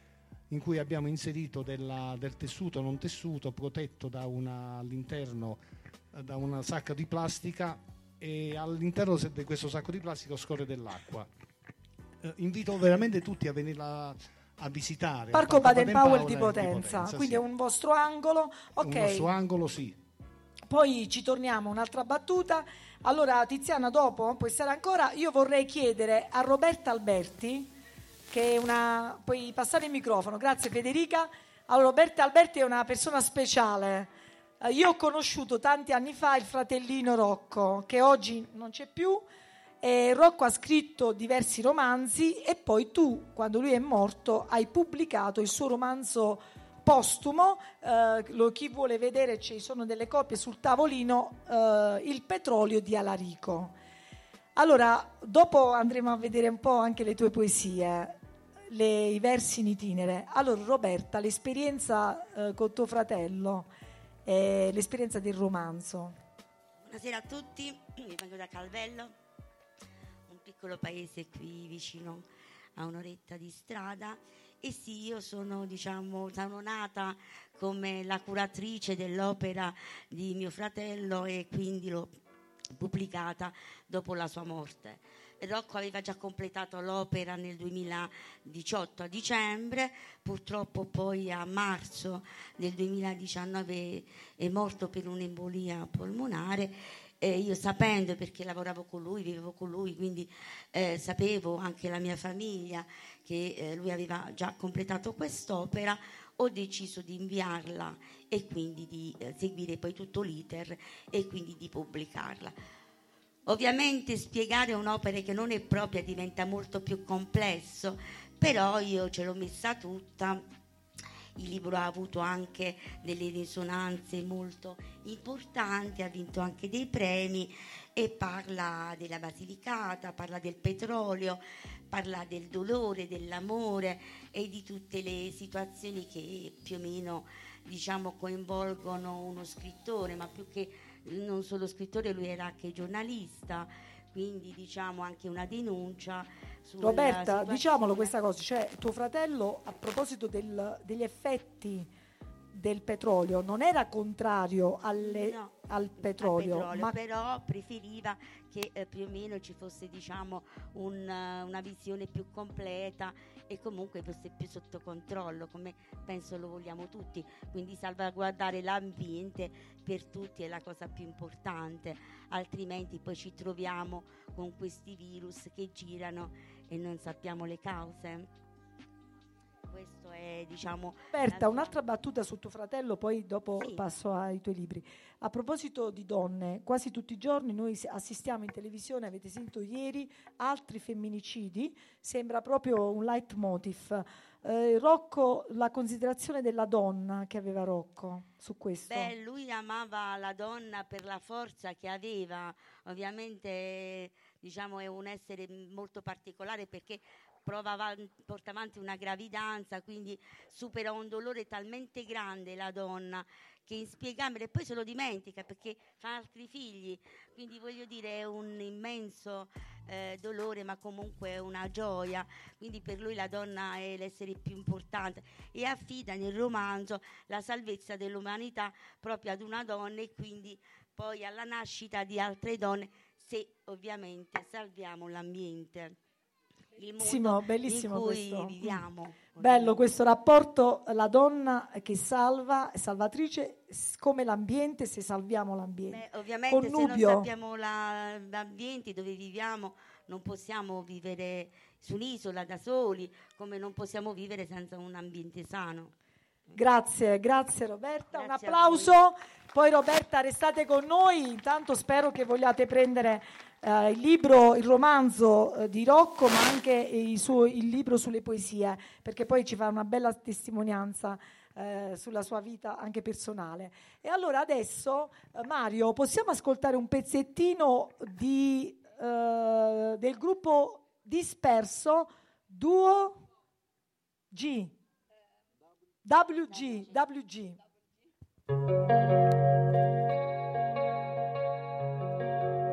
in cui abbiamo inserito della- del tessuto non tessuto protetto da una, all'interno eh, da una sacca di plastica e all'interno di questo sacco di plastica scorre dell'acqua. Eh, invito veramente tutti a venire a, a visitare. Parco al Baden Powell di Potenza, Potenza, sì. quindi è un vostro angolo. Ok, Un nostro angolo, sì. poi ci torniamo, un'altra battuta. Allora, Tiziana, dopo puoi stare ancora. Io vorrei chiedere a Roberta Alberti, che è una. Puoi passare il microfono, grazie Federica. Allora, Roberta Alberti è una persona speciale. Eh, io ho conosciuto tanti anni fa il fratellino Rocco, che oggi non c'è più. E Rocco ha scritto diversi romanzi e poi tu, quando lui è morto, hai pubblicato il suo romanzo postumo. eh, lo- chi vuole vedere, ci sono delle copie sul tavolino, eh, Il petrolio di Alarico. Allora, dopo andremo a vedere un po' anche le tue poesie, le- i versi in itinere. Allora, Roberta, l'esperienza eh, con tuo fratello, eh, l'esperienza del romanzo. Buonasera a tutti, io vengo da Calvello, un piccolo paese qui vicino a un'oretta di strada e sì, io sono, diciamo, sono nata come la curatrice dell'opera di mio fratello e quindi l'ho pubblicata dopo la sua morte. Rocco aveva già completato l'opera nel 2018 a dicembre, purtroppo poi a marzo del 2019 è morto per un'embolia polmonare e io sapendo perché lavoravo con lui, vivevo con lui, quindi eh, sapevo anche la mia famiglia che eh, lui aveva già completato quest'opera, ho deciso di inviarla e quindi di eh, seguire poi tutto l'iter e quindi di pubblicarla. Ovviamente spiegare un'opera che non è propria diventa molto più complesso, però io ce l'ho messa tutta. Il libro ha avuto anche delle risonanze molto importanti, ha vinto anche dei premi e parla della Basilicata, parla del petrolio, parla del dolore, dell'amore e di tutte le situazioni che più o meno diciamo, coinvolgono uno scrittore, ma più che non solo scrittore, lui era anche giornalista, quindi diciamo anche una denuncia. Roberta, diciamolo questa cosa, cioè tuo fratello a proposito del- degli effetti del petrolio non era contrario alle- No, al petrolio, al petrolio, ma però preferiva che eh, più o meno ci fosse diciamo un, una visione più completa e comunque fosse più sotto controllo come penso lo vogliamo tutti. Quindi salvaguardare l'ambiente per tutti è la cosa più importante altrimenti poi ci troviamo con questi virus che girano e non sappiamo le cause questo è, diciamo... Berta, un'altra battuta su tuo fratello, poi dopo passo ai tuoi libri. A proposito di donne, quasi tutti i giorni noi assistiamo in televisione, avete sentito ieri, altri femminicidi, sembra proprio un leitmotiv. Eh, Rocco, la considerazione della donna che aveva Rocco su questo. Beh, lui amava la donna per la forza che aveva, ovviamente diciamo è un essere molto particolare perché prova avan- porta avanti una gravidanza, quindi supera un dolore talmente grande la donna che è inspiegabile. E poi se lo dimentica perché fa altri figli, quindi voglio dire è un immenso eh, dolore ma comunque è una gioia, quindi per lui la donna è l'essere più importante. E affida nel romanzo la salvezza dell'umanità proprio ad una donna e quindi poi alla nascita di altre donne se ovviamente salviamo l'ambiente. Il Bellissimo, mondo bellissimo cui questo. viviamo. Bello questo rapporto, la donna che salva, salvatrice, come l'ambiente, se salviamo l'ambiente. Beh, ovviamente se non Connubio. sappiamo la- l'ambiente dove viviamo non possiamo vivere su un'isola da soli, come non possiamo vivere senza un ambiente sano. Grazie, grazie Roberta. Un Grazie a applauso. Poi Roberta, restate con noi. Intanto spero che vogliate prendere eh, il libro, il romanzo eh, di Rocco, ma anche suo- il libro sulle poesie, perché poi ci fa una bella testimonianza eh, sulla sua vita anche personale. E allora adesso, eh, Mario, possiamo ascoltare un pezzettino di, eh, del gruppo disperso Duo G. WG, WG. Mi